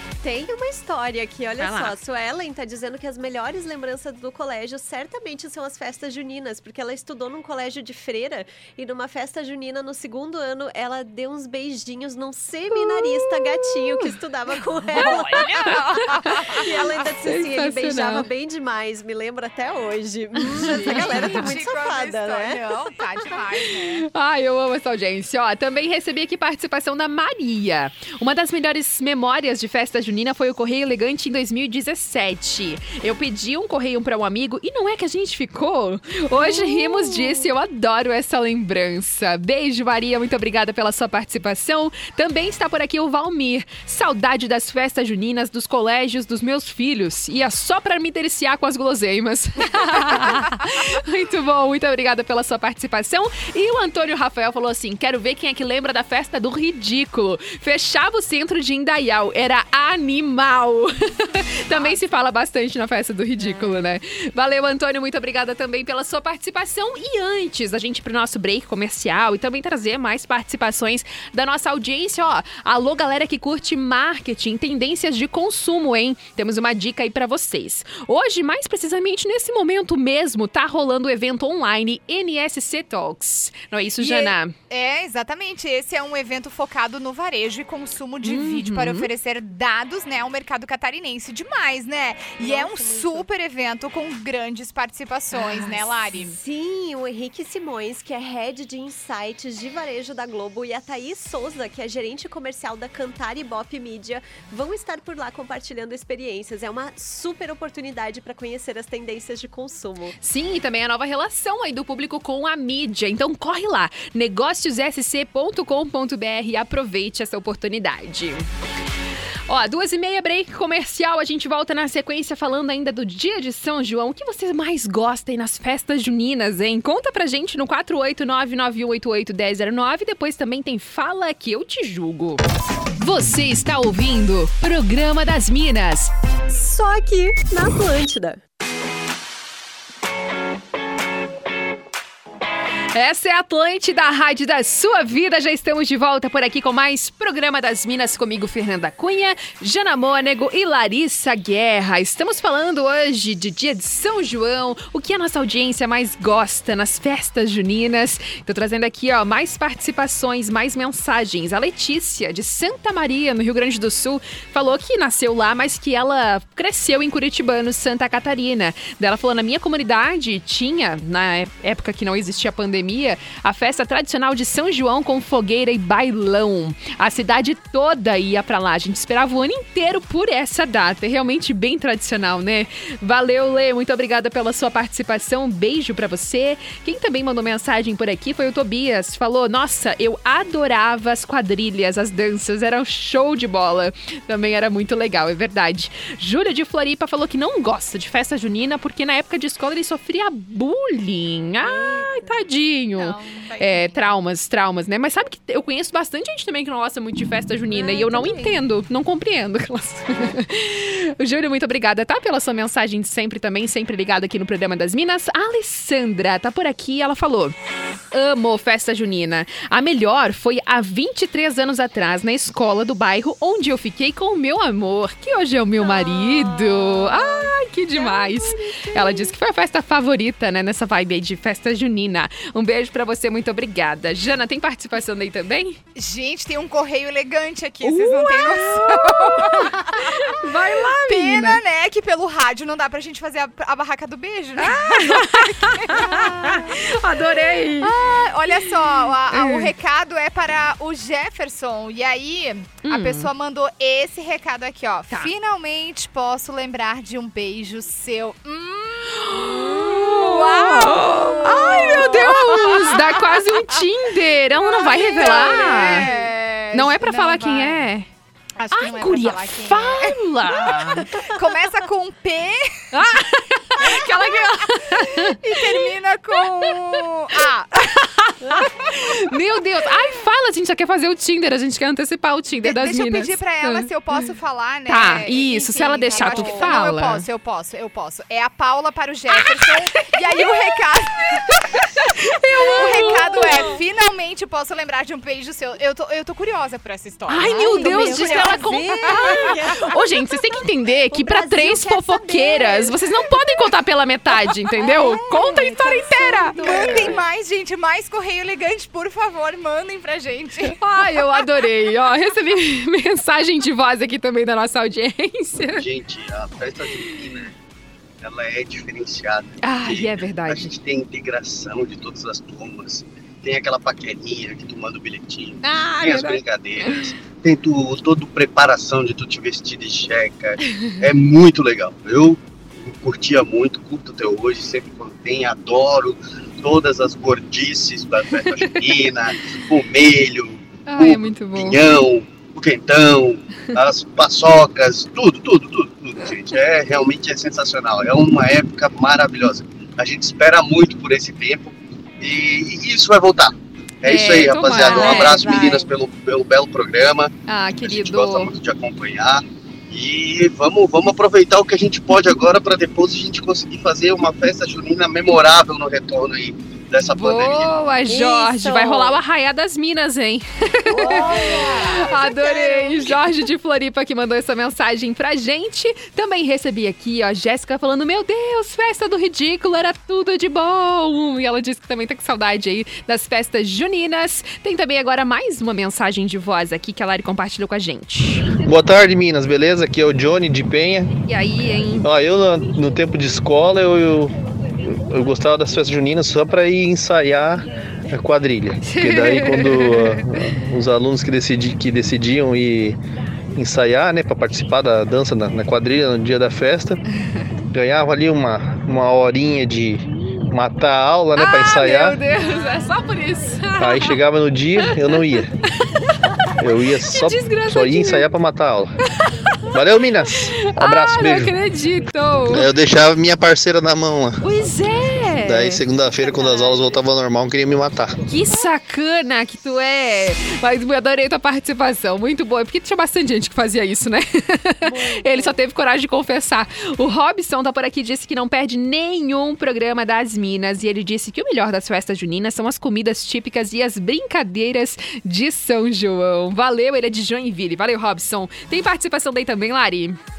Tem uma história aqui, olha Vai só. lá. A Suelen tá dizendo que as melhores lembranças do colégio certamente são as festas juninas, porque ela estudou num colégio de freira e numa festa junina no segundo ano ela deu uns beijinhos num seminarista gatinho que estudava com ela. E ela ainda disse assim, ele beijava bem demais, me lembra até hoje. Essa galera tá muito safada, né? Não, tá demais, né? Ai, eu amo essa audiência. Ó, também recebi aqui participação da Maria. Uma das melhores memórias de festa junina foi o Correio Elegante em 2017. Eu pedi um correio para um amigo e não é que a gente ficou. Hoje rimos disso e eu adoro essa lembrança. Beijo, Maria. Muito obrigada pela sua participação. Também está por aqui o Valmir. Saudade das festas juninas, dos colégios dos meus filhos. Ia só para me deliciar com as guloseimas. muito bom. Muito obrigada pela sua participação. E o Antônio Rafael falou assim: quero ver quem é que lembra da festa do ridículo. Fechava o centro de Indaial. Era animal. também se fala bastante na festa do ridículo, né? Valeu, Antônio. Muito obrigada também pela sua participação. E antes da gente ir pro nosso break comercial e também trazer mais participações da nossa audiência, ó. Alô, galera que curte marketing, tendências de consumo, hein? Temos uma dica aí pra vocês. Hoje, mais precisamente nesse momento mesmo, tá rolando o evento online NSC Talks. Não é isso, E Jana? É, exatamente. Esse é um evento focado no varejo e consumo de Uhum. vídeo para oferecer dados, né, ao mercado catarinense. Demais, né? E é um Nossa, muito. super evento com grandes participações, Ah, né, Lari? Sim, o Henrique Simões, que é head de insights de varejo da Globo, e a Thaís Souza, que é gerente comercial da Cantar e Bop Media, vão estar por lá compartilhando experiências. É uma super oportunidade para conhecer as tendências de consumo. Amo. Sim, e também a nova relação aí do público com a mídia. Então corre lá, negóciossc.com.br e aproveite essa oportunidade. Ó, duas e meia, break comercial. A gente volta na sequência falando ainda do dia de São João. O que você mais gosta aí nas festas juninas, hein? Conta pra gente no 489-9188-1009. Depois também tem Fala Que Eu Te Julgo. Você está ouvindo Programa das Minas. Só aqui na Atlântida. Essa é a Atlântida, a rádio da sua vida. Já estamos de volta por aqui com mais Programa das Minas comigo, Fernanda Cunha, Jana Mônego e Larissa Guerra. Estamos falando hoje de dia de São João, o que a nossa audiência mais gosta nas festas juninas. Tô trazendo aqui, ó, mais participações, mais mensagens. A Letícia, de Santa Maria, no Rio Grande do Sul, falou que nasceu lá, mas que ela cresceu em Curitibano, Santa Catarina. Ela falou, na minha comunidade tinha, na época que não existia pandemia, a festa tradicional de São João com fogueira e bailão. A cidade toda ia pra lá. A gente esperava o ano inteiro por essa data. É realmente bem tradicional, né? Valeu, Lê. Muito obrigada pela sua participação. Um beijo pra você. Quem também mandou mensagem por aqui foi o Tobias. Falou: Nossa, eu adorava as quadrilhas, as danças. Era um show de bola. Também era muito legal, é verdade. Júlia de Floripa falou que não gosta de festa junina porque na época de escola ele sofria bullying. Ai, tadinho. Não, tá É, traumas, traumas, né? Mas sabe que eu conheço bastante gente também que não gosta muito de festa junina Ah, e eu não entendo, não compreendo. o Júlio, muito obrigada, tá? Pela sua mensagem de sempre também, sempre ligada aqui no programa das Minas. A Alessandra tá por aqui, ela falou: Amo festa junina. A melhor foi há 23 anos atrás, na escola do bairro, onde eu fiquei com o meu amor, que hoje é o meu marido. Ai, que demais. Ela disse que foi a festa favorita, né, nessa vibe aí de festa junina. Um beijo pra você, muito obrigada. Jana, tem participação daí também? Gente, tem um correio elegante aqui, vocês não têm noção. Vai lá, Pena, né, que pelo rádio não dá pra gente fazer a, a barraca do beijo, né? Adorei. Ah, olha só, a- a- Hum. o recado é para o Jefferson. E aí, a Hum. pessoa mandou esse recado aqui, ó. Tá. Finalmente posso lembrar de um beijo seu. Hum, Uau! Ai, meu Deus! Dá quase um Tinder. Ela não vai revelar. É, Não é pra não falar quem é? Acho que Ai, não é guria, pra falar quem fala! é. Começa com P Aquela que... e termina com A. Meu Deus! Ai, fala, a gente já quer fazer o Tinder, a gente quer antecipar o Tinder das Deixa eu minas. pedir pra ela se eu posso falar, né? Tá, isso, se ela Enfim, deixar, eu tu que- fala. Não, eu posso, eu posso, eu posso. É a Paula para o Jefferson. e aí o recado. o recado é: finalmente posso lembrar de um beijo seu. Eu tô, eu tô curiosa por essa história. Ai, meu Ai, Deus, meu diz Deus. ela contar. Ô, gente, vocês têm que entender que pra Brasil três fofoqueiras, saber. vocês não podem contar pela metade, entendeu? Conta a história inteira. Mandem mais, gente, mais correio elegante, por favor, mandem pra gente. Ai, eu adorei. Ó, recebi mensagem de voz aqui também da nossa audiência. Gente, a festa junina, ela é diferenciada. Ai, porque é A verdade. gente tem integração de todas as turmas. Tem aquela paquerinha que tu manda o bilhetinho. Ah, tem as verdade. brincadeiras. Tem tu, toda a preparação de tu te vestir de checa. É muito legal. Eu curtia muito, curto até hoje, sempre tem, adoro todas as gordices da festa junina, o melho, Ai, é muito bom. pinhão, o quentão, as paçocas, tudo, tudo, tudo, tudo, gente. É realmente é sensacional. É uma época maravilhosa. A gente espera muito por esse tempo e, e isso vai voltar. É, É, isso aí, tomara, rapaziada. Um né? abraço, meninas, pelo, pelo belo programa. Ah, A gente querido. gosta muito de acompanhar. E vamos, vamos aproveitar o que a gente pode agora para depois a gente conseguir fazer uma festa junina memorável no retorno aí dessa pandemia. Boa, Jorge. Isso. Vai rolar o Arraiá das Minas, hein? Adorei. Jorge de Floripa que mandou essa mensagem pra gente. Também recebi aqui, ó, Jéssica falando: Meu Deus, festa do ridículo, era tudo de bom. E ela disse que também tá com saudade aí das festas juninas. Tem também agora mais uma mensagem de voz aqui que a Lari compartilhou com a gente. Boa tarde, Minas, beleza? Aqui é o Johnny de Penha. E aí, hein? Ó, eu no, no tempo de escola eu, eu, eu gostava das festas juninas só para ir ensaiar a quadrilha. Porque daí quando ah, os alunos que, decidi, que decidiam ir ensaiar, né, para participar da dança na, na quadrilha no dia da festa, ganhava ali uma, uma horinha de matar a aula, né, pra Ah, ensaiar. meu Deus, é só por isso. Aí chegava no dia, eu não ia. Eu ia só, só ia ensaiar pra matar a aula. Valeu, Minas. Um abraço, ah, beijo. não acredito. Eu deixava minha parceira na mão lá. Pois é. Daí, segunda-feira, quando as aulas voltavam ao normal, queria me matar. Que sacana que tu é! Mas eu adorei tua participação, muito boa. Porque tinha bastante gente que fazia isso, né? Ele só teve coragem de confessar. O Robson tá por aqui disse que não perde nenhum programa das Minas. E ele disse que o melhor das festas juninas são as comidas típicas e as brincadeiras de São João. Valeu, ele é de Joinville. Valeu, Robson. Tem participação daí também, Lari?